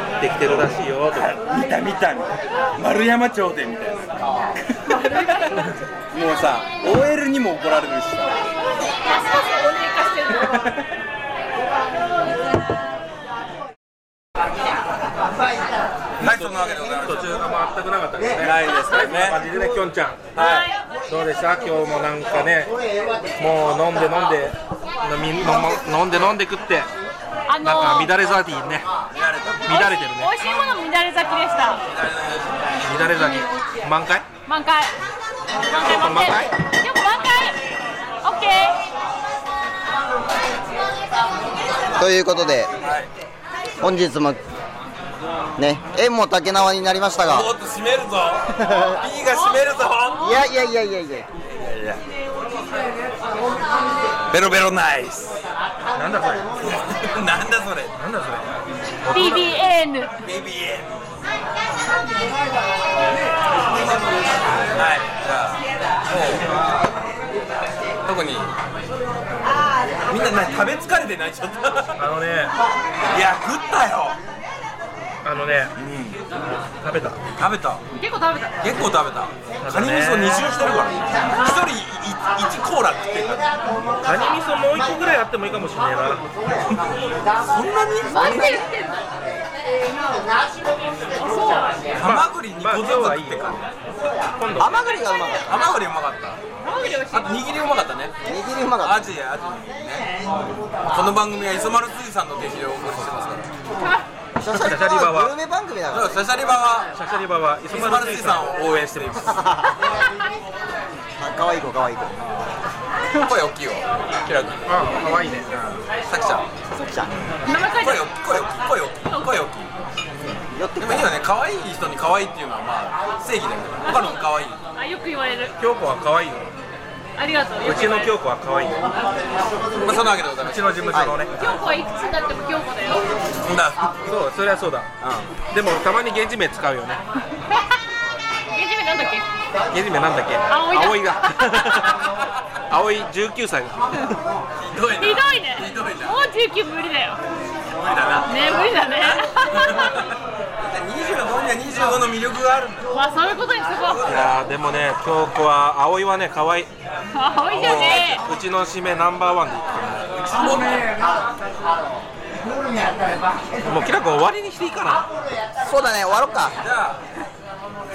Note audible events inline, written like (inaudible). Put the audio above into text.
できてるらしいよとか見た見たみたいな丸山町でみた (laughs) いなもうさ OL にも怒られるしさますますオイル化してるのはいそんなわけでございま途中が全くなかったですすねないですからこんなね感じでねきょんちゃんはいどうでした今日もなんかねもう飲んで飲んで飲み飲ま飲んで飲んで食ってあのなんかー乱れ酒ね乱れてるね美味しいもの乱れ咲きでした乱れ酒満開満開満開満開今日も満開オッケーということで、本日もね縁も竹縄になりましたがっと閉めるぞ B が閉めるぞいやいやいやいやいやベロベロナイスなんだこれなんだそれ BBN BBM はいじゃあもう特にみんな何食べ疲れてないちょっといあのねや食ったよあのね、食べた食べた結構食べた (laughs) 結構食べたカニ味噌二周してるから一人い一コーラ食ってるからカニ味噌もう一個ぐらいあってもいいかもしれないなそんなにマジで言ってんのあ甘栗2個ずつ食ってるから今度甘栗がうまかっ甘栗うまかったそうマジで美味しいあと握りうまかったねた握りうまかアっジアアジねこの番組は磯丸水産の提供でお送りしてますからたシャシャシャリシャリババははグルメ番組だだ (laughs) かからシャシャリバはシャシャリバは磯磯丸丸水水産産を応援していますらかわいい子かわいい子声大きいよキラ君あ可愛いねさきちゃんさきちゃん名前書いて声ある大きい声大きい声大きい声大き寄っていでくもいいよね可愛い人に可愛いっていうのはまあ正義だよね他のも可愛いあよく言われる京子は可愛いよありがとうようくち言わのれる京子は可愛いようまあそんなわけでございますちの事務所のね、京子はいくつになっても京子だよんだそうそりゃそうだ、でもたまに源氏名使うよねゲジメなんだっけ源氏名なんだっけ葵だ葵だ (laughs) 葵19歳だひどいなひどいねひどいなもう19無理だよ無理だなね無理だね25には25の魅力があるんだよまあそういうことにしとこういやーでもね京子は葵はね可愛い青いじゃねうちの締めナンバーワンでもうキラ君終わりにしていいかなそうだね終わろっかじゃあ